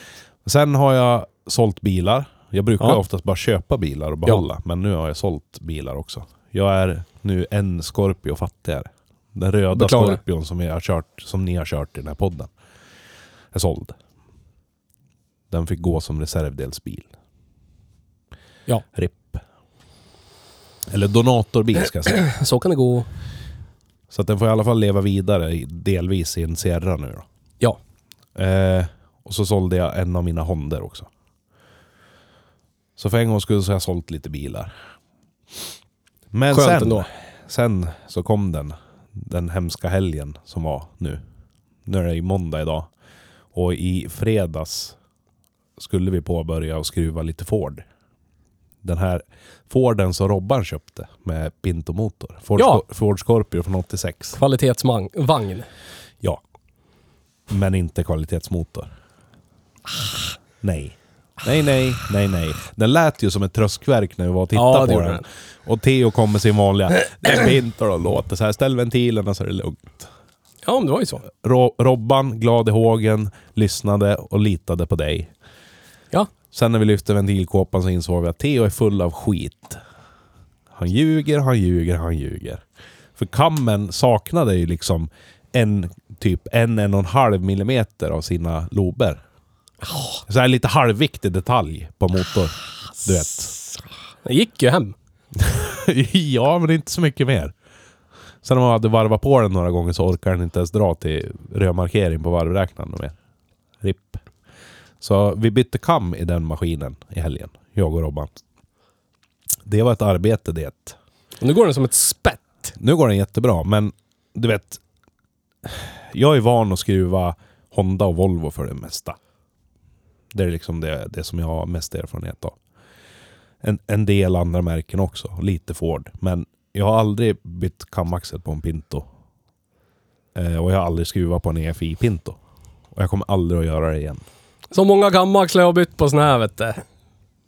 Sen har jag sålt bilar. Jag brukar Ja. oftast bara köpa bilar och behålla. Men nu har jag sålt bilar också. Jag är nu en Scorpio fattigare. Den röda Beklagar. Scorpion som, vi har kört, som ni har kört i den här podden. Är såld. Den fick gå som reservdelsbil. Ja. RIP. Eller donatorbil ska jag säga. Så kan det gå. Så att den får i alla fall leva vidare i- delvis i en Sierra nu då. Ja. Eh, och så sålde jag en av mina Honder också. Så för en gångs skull så har jag sålt lite bilar. Men Skönt sen, ändå. sen så kom den. Den hemska helgen som var nu. Nu är det ju måndag idag. Och i fredags skulle vi påbörja och skruva lite Ford. Den här Forden som Robban köpte med Pinto-motor. Ford, Ja. Scor- Ford Scorpio från 86. Kvalitetsvagn. Ja. Men inte kvalitetsmotor. Nej. Nej, nej, nej, nej. Den lät ju som ett tröskverk när vi var och tittade Ja, det på gjorde den. den. Och Theo kom med sin vanliga "Det pintar och låter så här. Ställ ventilerna så är det lugnt. Ja, men det var ju så. Ro- Robban, glad i hågen, lyssnade och litade på dig. Ja. Sen när vi lyfte ventilkåpan så insåg vi att Theo är full av skit. Han ljuger, han ljuger, han ljuger. För kammen saknade ju liksom en, typ en, en och en halv millimeter av sina lober. Så här lite halvviktig detalj på motor. Du vet. Den gick ju hem. ja, men det är inte så mycket mer. Sen när man hade varvat på den några gånger så orkar den inte ens dra till rödmarkering på varvräknaren och mer. RIP. Så vi bytte kam i den maskinen i helgen, jag och Robban. Det var ett arbete det. Och nu går den som ett spett. Nu går den jättebra, men du vet. Jag är van att skruva Honda och Volvo för det mesta. Det är liksom det, det som jag har mest erfarenhet av. En, en del andra märken också, lite Ford. Men jag har aldrig bytt kamaxel på en Pinto. Eh, och jag har aldrig skruvat på en EFI Pinto. Och jag kommer aldrig att göra det igen. Så många gammaxlar jag har bytt på sån här, vet du.